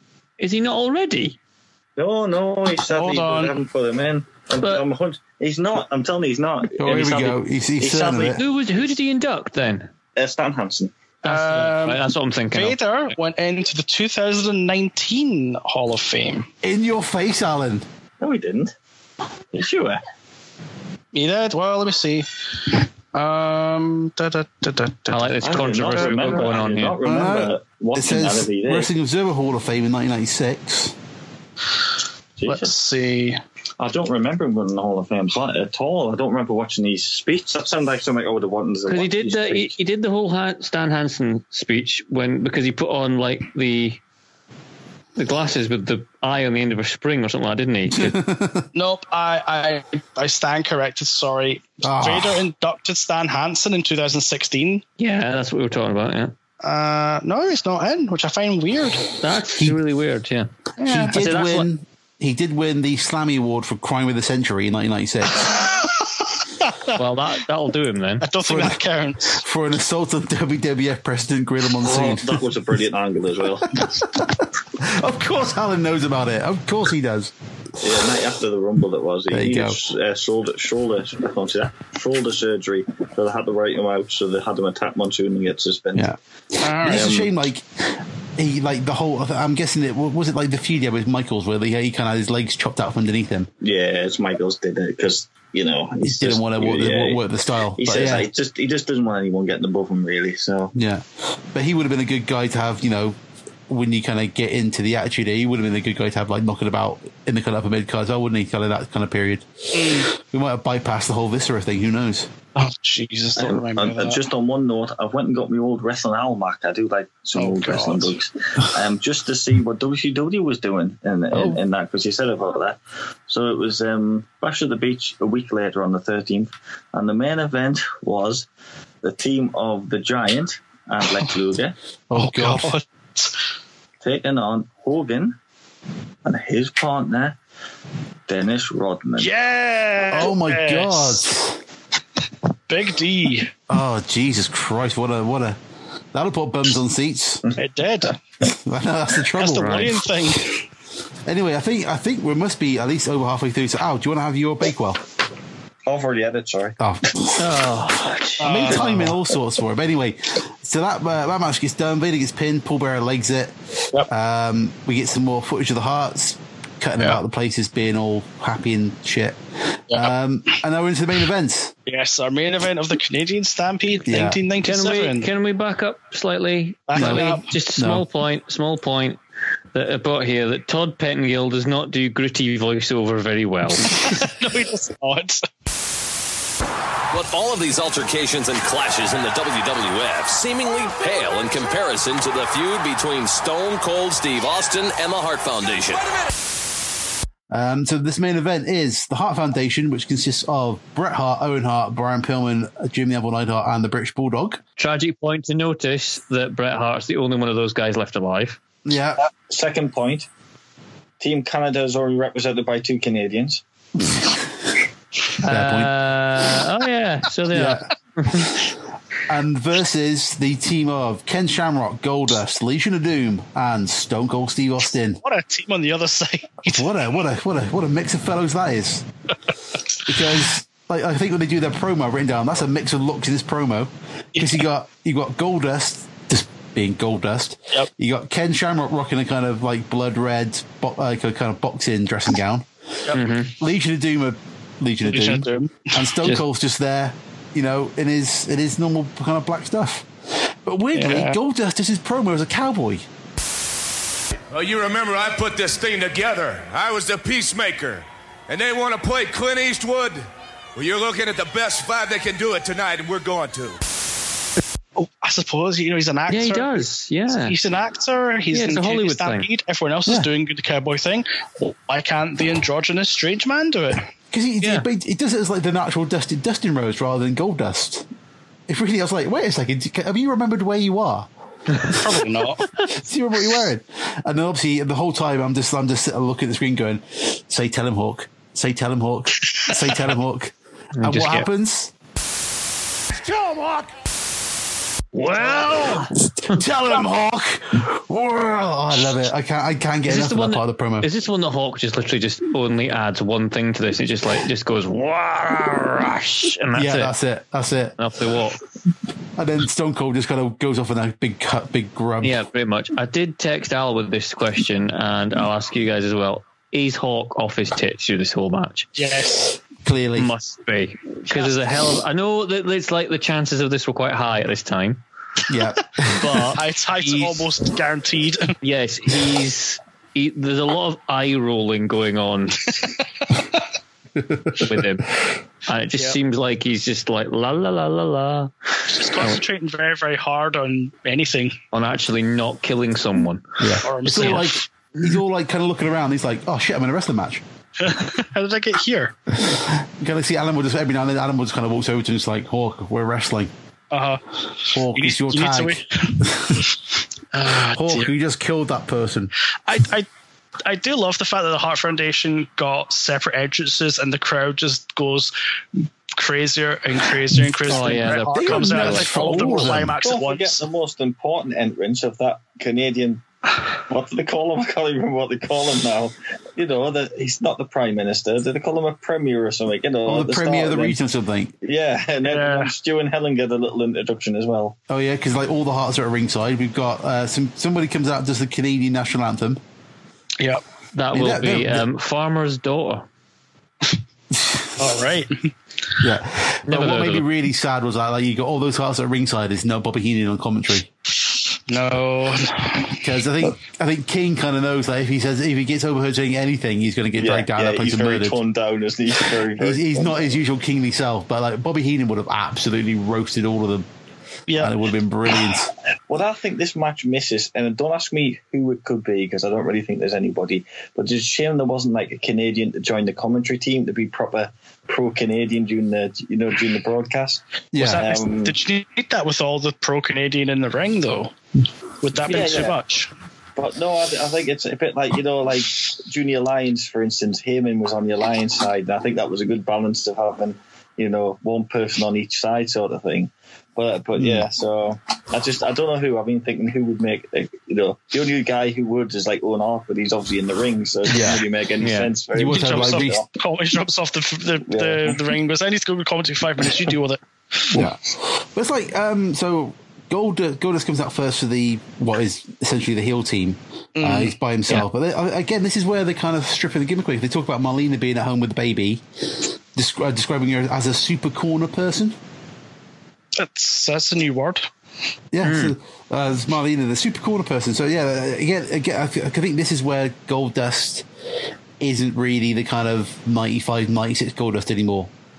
is he not already? No, no, he's sadly Hold they on. haven't put him in. I'm, But- I'm a hun- he's not. I'm telling you, he's not. Oh, And here he's we sadly- go. He's, he's, he's certain of sadly- it. Who was who did he induct then? Uh, Stan Hansen. That's, Um, right, that's what I'm thinking. of. Vader went into the 2019 Hall of Fame. In your face, Alan. No, he didn't. You sure? He did. Well, let me see. Um, da, da, da, da, da. I like this I do not controversy we've got remember- going I on do here. not remember It watching that says if he did. Wrestling Observer Hall of Fame in 1996. Let's Jesus. see. I don't remember him winning the Hall of Fame slot at all. I don't remember watching his speech. That sounds like something I would have wanted to Because he watch did his the he, speech. he did the whole Han, Stan Hansen speech when because he put on like the the glasses with the eye on the end of a spring or something like that, didn't he? To- Nope, I, I I stand corrected. Sorry, Ah. Vader inducted Stan Hansen in 2016. yeah, that's what we were talking about. Yeah, Uh, no, he's not in, which I find weird. that's really weird. Yeah, He did that's win. He did win the Slammy Award for Crime of the Century in 1996 well that that'll do him then. I don't think that counts. for an assault on WWF President Gorilla Oh, Monsoon. that was a brilliant angle as well. Yeah, Of course, Alan knows about it. Of course, he does. night after the rumble that was. There you he go. was uh, shoulder shoulder I can't say that shoulder surgery. So they had to write him out. So they had him attack Monsoon and get suspended. Yeah, All right. it's Um, a shame. Like he, like the whole. I'm guessing it was it like the feud he had with Michaels, where he, he kind of had his legs chopped out from underneath him. yeah, it's Michaels did it because you know He he's didn't just- want to work, yeah, the, work the style. He but says yeah. that he just he just doesn't want anyone getting above him really. So Yeah, but he would have been a good guy to have. You know, when you kind of get into the attitude, he would have been a good guy to have like knocking about in the kind of upper mid card as well, wouldn't he? Kind of that kind of period. we might have bypassed the whole viscera thing. Who knows? Oh Jesus, don't And, remind me and- of and that. just on one note, I went and got my old wrestling almanac. I do like some Oh, old God. wrestling books, um, just to see what WCW was doing in, in, Oh. in that because you said about that. So it was um, Bash at the Beach a week later on the 13th, and the main event was the team of the Giant and Lex Luger Oh, god. taking on Hogan and his partner Dennis Rodman. Yeah. Oh my Yes. god. Big D. Oh Jesus Christ! What a what a. That'll put bums on seats. I It did. know, that's the trouble. That's the right? worrying thing. Anyway, I think I think we must be at least over halfway through. So, Al, do you want to have your Bakewell? I've already had it. Sorry. Oh, Oh, I made time in all sorts for it. But anyway, so that uh, that match gets done. Vader gets pinned. Paul Bearer legs it. Yep. Um, we get some more footage of the hearts cutting Yeah. about the places, being all happy and shit. Yeah. Um, and now we're into the main events. yes, our main event of the Canadian Stampede, Yeah. Can 1997. we can we back up slightly? Back Can it we- up. Just a small No. point. Small point that I brought here that Todd Pettengill does not do gritty voiceover very well. no, he does not. But all of these altercations and clashes in the WWF seemingly pale in comparison to the feud between Stone Cold Steve Austin and the Hart Foundation. Um, so this main event is the Hart Foundation, which consists of Bret Hart, Owen Hart, Brian Pillman, Jimmy Neville Neidhart, and the British Bulldog. Tragic point to notice that Bret Hart's the only one of those guys left alive. Yeah, Second point Team Canada is already represented by two Canadians. fair point. Uh, oh yeah, so they are. Yeah. and versus the team of Ken Shamrock, Goldust, Legion of Doom, and Stone Cold Steve Austin. What a team on the other side. What a what a what a what a mix of fellows that is. Because like, I think when they do their promo written down, that's a mix of looks in this promo. Because you got you got Goldust just being Goldust. Yep. You got Ken Shamrock rocking a kind of like blood red, bo- like a kind of boxing dressing gown. Legion of Doom, are Legion of Doom, Legion of Doom. and Stone Just- Cold's just there, you know, in his in his normal kind of black stuff. But weirdly, Yeah. Goldust does his promo as a cowboy. Well, you remember I put this thing together. I was the peacemaker. And they want to play Clint Eastwood? Well, you're looking at the best five that can do it tonight, and we're going to. Oh, I suppose you know he's an actor. Yeah, he does. Yeah, He's an actor. He's Yeah, in it's a Katie Hollywood thing. Stampede. Everyone else Yeah. is doing the cowboy thing. Why can't the androgynous strange man do it? Because he, he- Yeah. but he does it as like the natural Dustin Dustin Rose rather than Gold Dust. If really, I was like, wait a second, have you remembered where you are? Probably not. See what you're wearing. And then obviously the whole time I'm just I'm just sitting looking at the screen going, say tell him Hawk, say tell him Hawk, say tell him Hawk. and what just get- happens? well, tell him Hawk. Oh, I love it. I can't I can't get Is this enough of the that one part that- of the promo. Is this the one that Hawk just literally just only adds one thing to this? It just like just goes rush and that's yeah, it. that's it. That's it. and off they walk. And then Stone Cold just kind of goes off on a big cut, big grub. Yeah, pretty much. I did text Al with this question, and I'll ask you guys as well. Is Hawk off his tits through this whole match? yes. Clearly. Must be because there's a hell. Of, I know that it's like the chances of this were quite high at this time, Yeah. but I tight He's- almost guaranteed. yes, he's he, there's a lot of eye rolling going on with him, and it just Yep. seems like he's just like la la la la la Just concentrating very, very hard on anything. on actually not killing someone. Or It's all himself. like he's all like kind of looking around. He's like, oh shit, I'm in a wrestling match. How did I get here? You kind of see Alan Wood just every now and then. Alan Wood just kind of walks over to him. It's like, Hawk, we're wrestling. Uh-huh. Uh huh. Hawk, it's your tag. Hawk, you just killed that person. Ah, I, I, I do love the fact that the Heart Foundation got separate entrances and the crowd just goes crazier and crazier and crazier. Oh, yeah, Bret the- Hart They comes were out and nuts they for all of them all of them. climax Don't at forget once. the most important entrance of that Canadian. What do they call him? I can't even remember what they call him now. You know, the, he's not the prime minister. Did they call him a premier or something? You know, Or at Oh, the Oh, start, premier of the and then- region or something. Yeah, and then Yeah. um, Stu and Helen get a little introduction as well. Oh yeah, because like all the hearts are at ringside. We've got uh, some somebody comes out and does the Canadian national anthem. Yep. That Yeah, will that- be that- um, farmer's daughter. All right. Yeah. But Never what heard made of me them. really sad was that like you got all those hearts at ringside. There's no Bobby Heenan on commentary No. because I think I think King kind of knows that if he says if he gets overheard saying anything, he's going to get Yeah, dragged down yeah, that place he's and very murdered. torn down, isn't he? He's, very, very He's, he's torn not his usual kingly self, but like Bobby Heenan would have absolutely roasted all of them, and it Yeah. would have been brilliant. What I think this match misses, and don't ask me who it could be because I don't really think there's anybody, but it's a shame there wasn't like a Canadian to join the commentary team to be proper pro Canadian during the you know during the broadcast. Yeah, That- Um, did you need that with all the pro Canadian in the ring, though? Would that be Yeah, too yeah. much? But no, I, I think it's a bit like you know, like Junior Lions, for instance. Heyman was on the Alliance side, and I think that was a good balance of having you know one person on each side, sort of thing. But but yeah, so I just I don't know who I've been thinking who would make like, you know the only guy who would is like Owen Hart, but he's obviously in the ring, so it doesn't Yeah. really make any Yeah. sense. For You him. would He have, jumps, like, off, reached- oh, he jumps off the, the, Yeah. the, the ring and goes, I need to go to commentary for five minutes. You deal with it. yeah. But it's like um, so Gold uh, Goldust comes out first for the what is essentially the heel team. Uh, he's by himself, but they, uh, again, this is where they're kind of stripping the gimmick away. They talk about Marlena being at home with the baby, descri- uh, describing her as a super corner person. That's, that's a new word. Yeah, so, Hmm. uh, it's Marlena, the super corner person. So yeah, again, again I, th- I think this is where Goldust isn't really the kind of 95, 96 Goldust anymore.